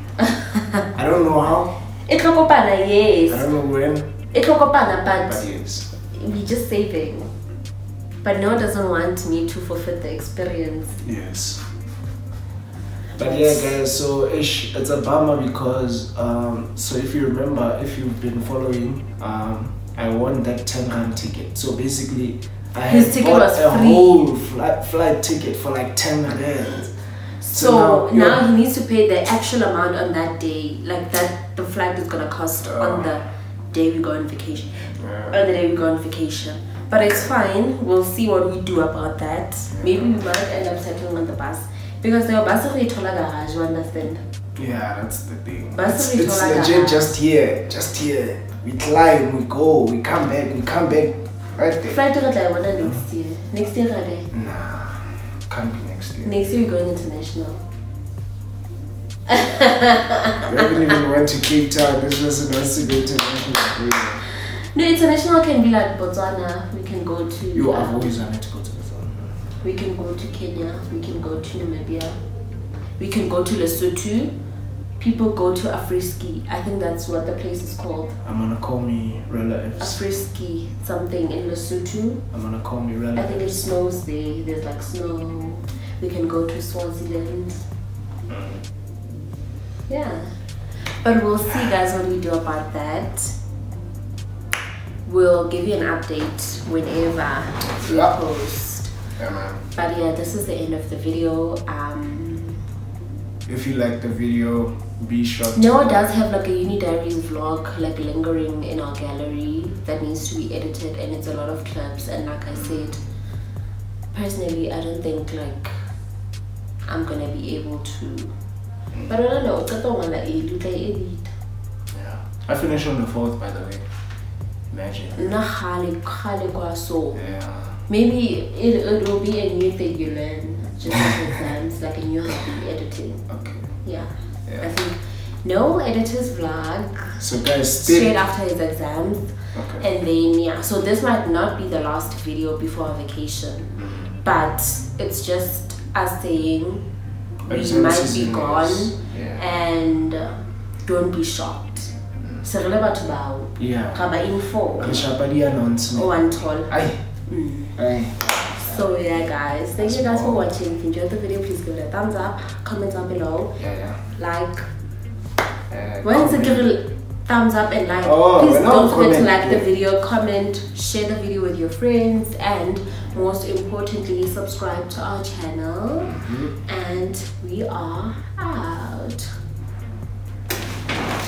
I don't know how. It kopana, I yes. I don't know when, It kopana, but but yes. we just saving. But no doesn't want me to forfeit the experience. Yes. But yeah, guys. So ish, it's a bummer because um. So if you remember, if you've been following, um, I won that ten rand ticket. So basically, I His had ticket bought was a free. whole flight flight ticket for like ten rand. So, now now, you're- he needs to pay the actual amount on that day, like that the flight is gonna cost on the day we go on vacation. Yeah. On the day we go on vacation. But it's fine. We'll see what we do about that. Maybe we might end up settling on the bus. Because the bus is tola garage, you understand? Yeah, that's the thing. But It's, it's legit just here, just here. We climb, we go, we come back, we come back. Right there. Flight to one next year. Next year, Gade. Nah, can't be next year. Next year, we're going international. We haven't even went to Cape Town. This person wants to go to international. No, international can be like Botswana. We can go to. You uh, have always wanted to go to zone. We can go to Kenya. We can go to Namibia. We can go to Lesotho. People go to Afriski. I think that's what the place is called. I'm gonna call me relatives. Afriski, something in Lesotho. I'm gonna call me relatives. I think it snows there. There's like snow. We can go to Swaziland. Yeah. But we'll see, guys, what we do about that. We'll give you an update whenever we Yeah. post. Yeah. But yeah, this is the end of the video. Um, If you like the video, be sure to. Neo does have like a uni diaries vlog like lingering in our gallery that needs to be edited and it's a lot of clips and like I said personally I don't think like I'm gonna be able to but I don't know it's a thing like edit edit Yeah. I finished on the fourth, by the way. Imagine. na khale khale kwa so Yeah. maybe it, it will be a new thing you learn just like exams like a new hobby editing Okay. yeah I Yeah. think no editors vlog So guys, straight after his exams Okay. and then yeah so this might not be the last video before our vacation but it's just us saying we might be gone Yeah. and don't be shocked se re le batho bao yeah ga ba info re shapa di-announcement o one tall Aye. Mm. So yeah guys, thank you guys for watching. If you enjoyed the video, please give it a thumbs up, comment down below, yeah yeah like. Uh, Once comment. give thumbs up and like, Oh, please don't forget to comment, like the video, comment, share the video with your friends, and most importantly, subscribe to our channel. Mhm. And we are out.